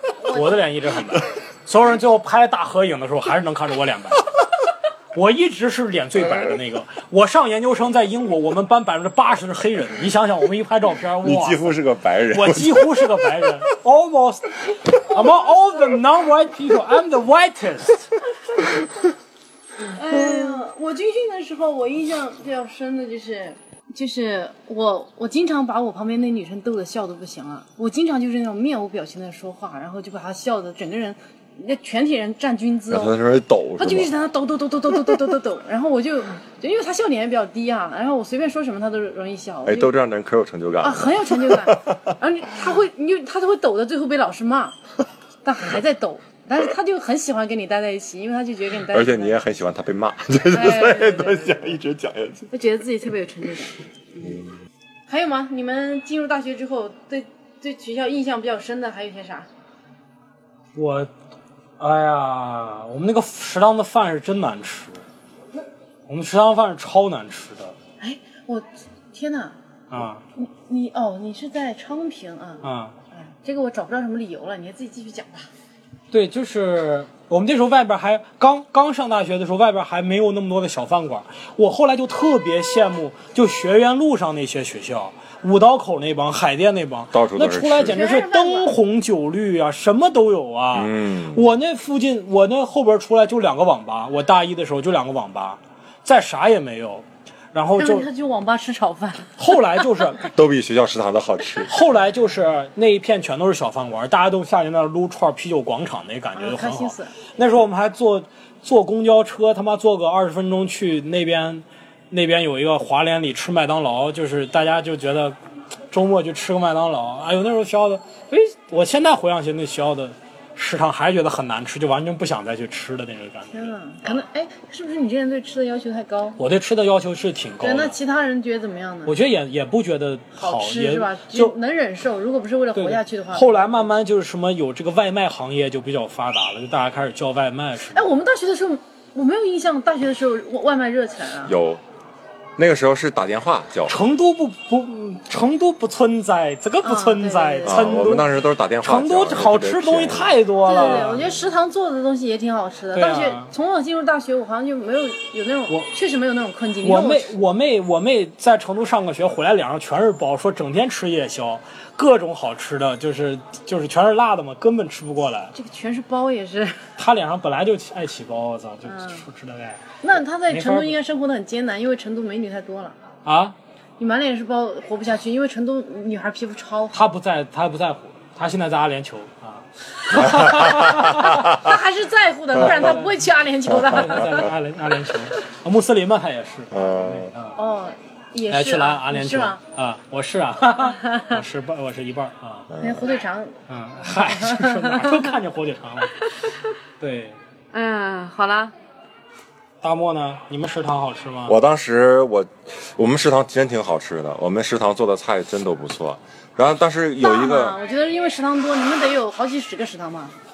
我的脸一直很白。所有人最后拍大合影的时候，还是能看出我脸白。我一直是脸最白的那个。我上研究生在英国，我们班百分之八十是黑人。你想想，我们一拍照片，你哇几，乎是个白人。我几乎是个白人，almost among all the non-white people, I'm the whitest。哎呀，我军训的时候，我印象比较深的就是，就是我我经常把我旁边那女生逗得笑的不行了。我经常就是那种面无表情的说话，然后就把她笑的整个人，那全体人站军姿然后哦他。说抖她就一直是在吗？那抖抖抖抖抖抖抖抖抖抖，然后我就就因为她笑点也比较低啊，然后我随便说什么她都容易笑。我哎，就都这样的人可有成就感啊，了。很有成就感。然后他会，你就他就会抖的，最后被老师骂，但还在抖。但是他就很喜欢跟你待在一起，因为他就觉得跟你待在而一起，且你也很喜欢他被骂，对对哎对，对对都对想一直讲下去。就觉得自己特别有成就感。还有吗？你们进入大学之后，对对学校印象比较深的还有些啥？我，哎呀，我们那个食堂的饭是真难吃，我们食堂饭是超难吃的哎，我天哪！啊你你哦，你是在昌平啊？啊！哎，这个我找不到什么理由了，你还自己继续讲吧。对，就是我们那时候外边还刚刚上大学的时候，外边还没有那么多的小饭馆。我后来就特别羡慕，就学院路上那些学校，五道口那帮、海淀那帮，到处都那是出来吃简直全是是饭馆灯红酒绿啊，什么都有啊。嗯，我那附近，我那后边出来就两个网吧，我大一的时候就两个网吧，再啥也没有。然后他就们他去网吧吃炒饭，后来 就是都比学校食堂的好吃。后来就是那一片全都是小饭馆，大家都下去那儿撸串、啤酒广场，那感觉就很啊开好心死了。那时候我们还坐坐公交车，他妈坐个二十分钟去那边，那边有一个华联里吃麦当劳，就是大家就觉得周末去吃个麦当劳。哎呦，那时候学校的，哎，我现在回想起那学校的食堂，还是觉得很难吃，就完全不想再去吃的那种感觉。天哪！可能哎，是不是你之前对吃的要求太高？我对吃的要求是挺高对，那的，其他人觉得怎么样呢？我觉得也也不觉得好，吃也是吧？就就能忍受。如果不是为了对活下去的话，后来慢慢就是什么有这个外卖行业就比较发达了，就大家开始叫外卖什么哎，我们大学的时候，我没有印象，大学的时候外外卖热啊起来了。有，那个时候是打电话叫的。成都不不，成都不存在，这个不存在。啊对对对啊，成我们当都，时都是打电话叫。成都好吃的东西太多对对对，了我觉。得食堂做的东西也挺好吃的。对啊大学从我进入大学，我好像就没有有那种我，确实没有那种困境。我你说妹，我妹，我妹在成都上过学，回来脸上全是包，说整天吃夜宵，各种好吃的，就是就是全是辣的嘛，根本吃不过来。这个全是包也 是。她脸上本来就起爱起包，我操，就嗯吃吃的呗。那他在没法成都比应该生活的很艰难，因为成都美女太多了，啊，你满脸是包活不下去，因为成都女孩皮肤超好。她不在，她不在乎，她现在在阿联酋 啊。她还是在乎的，不啊然她不会去阿联酋的。在阿联阿联酋，啊穆斯林嘛，他也是，嗯，哦，也啊哎，是去了啊，阿联是酋吗？啊，我是 啊，哈哈我是半，我是一半儿啊，那火腿肠嗯，嗨，就是哪儿都看见火腿 肠了。对，嗯，好啦，大漠呢？你们食堂好吃吗？我当时我我们食堂真挺好吃的，我们食堂做的菜真都不错。然后当时有一大嘛个我觉得因为食堂多，你们得有好几十个食堂吧？